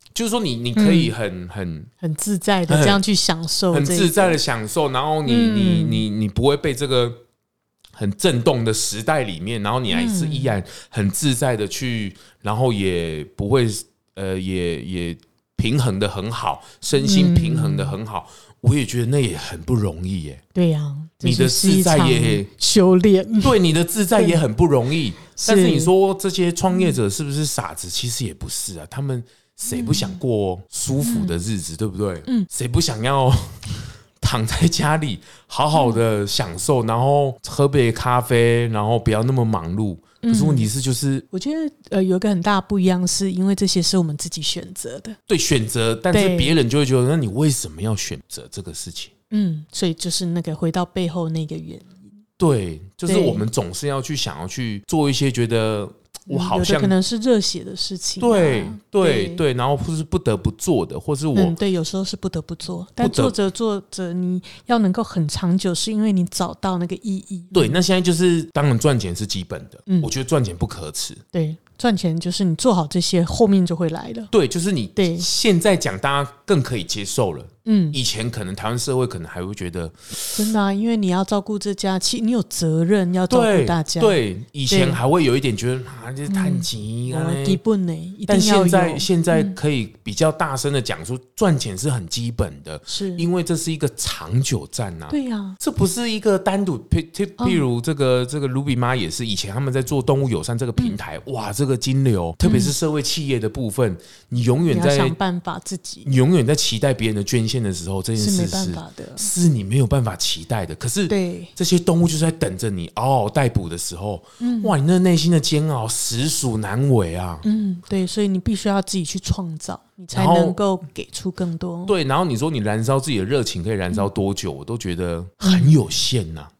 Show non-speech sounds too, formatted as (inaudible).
就是说你你可嗯以很很很自在的这样嗯去享受，哎很自在，的享受，然后你、你你你不会被这个很震动的时代里面，然后你还是依然很自在的去，然后也不会呃也也平衡的很好，身心嗯平衡的很好，我也觉得那也很不容易耶。对呀，这你的就是一自在场也修 (laughs) 炼，对你的自在也很不容易，但是是你说这些创业者是不是傻子？其实也不是啊，他们谁不想过舒服的日子，对不对？嗯，谁不想要 (laughs) 躺在家里好好的享受，然后喝杯咖啡，然后不要那么忙碌？可是问题是，就是我觉得呃有一个很大的不一样，是因为这些是我们自己选择的，对选择，但是对别人就会觉得，那你为什么要选择这个事情？嗯，所以就是那个回到背后那个原因，对，就是对我们总是要去想要去做一些觉得我好有的像可能是热血的事情啊、对对对对，然后或是不得不做的，或是嗯，我对，有时候是不得不做，但不得做着做着，你要能够很长久，是因为你找到那个意义。对。那现在就是，当然赚钱是基本的，嗯我觉得赚钱不可耻。对，赚钱就是你做好这些，后面就会来了。对，就是你对现在讲，大家更可以接受了。嗯，以前可能台湾社会可能还会觉得，真的、啊，因为你要照顾这家，其你有责任要照顾大家。，对，以前对还会有一点觉得啊，这探级啊我，基本呢一但定要现有。嗯在现在可以比较大声的讲出，赚钱是很基本的，是，因为这是一个长久战啊呐、对啊呀、这不是一个单独，譬譬嗯譬如这个、这个卢比妈也是，以前他们在做动物友善这个平台，嗯哇，这个金流，特别是社会企业的部分，你永你远要在想办法自己你永远在期待别人的捐献的时候，这件是事没办是法的。是你没有办法期待的。可是对，这些动物就是在等着你嗷嗷待哺的时候，哇，你那内心的煎熬实属难为啊。嗯，对，所以你必须要自己去创造，你才然后能够给出更多。对，然后你说你燃烧自己的热情可以燃烧多久，我都觉得很有限呐、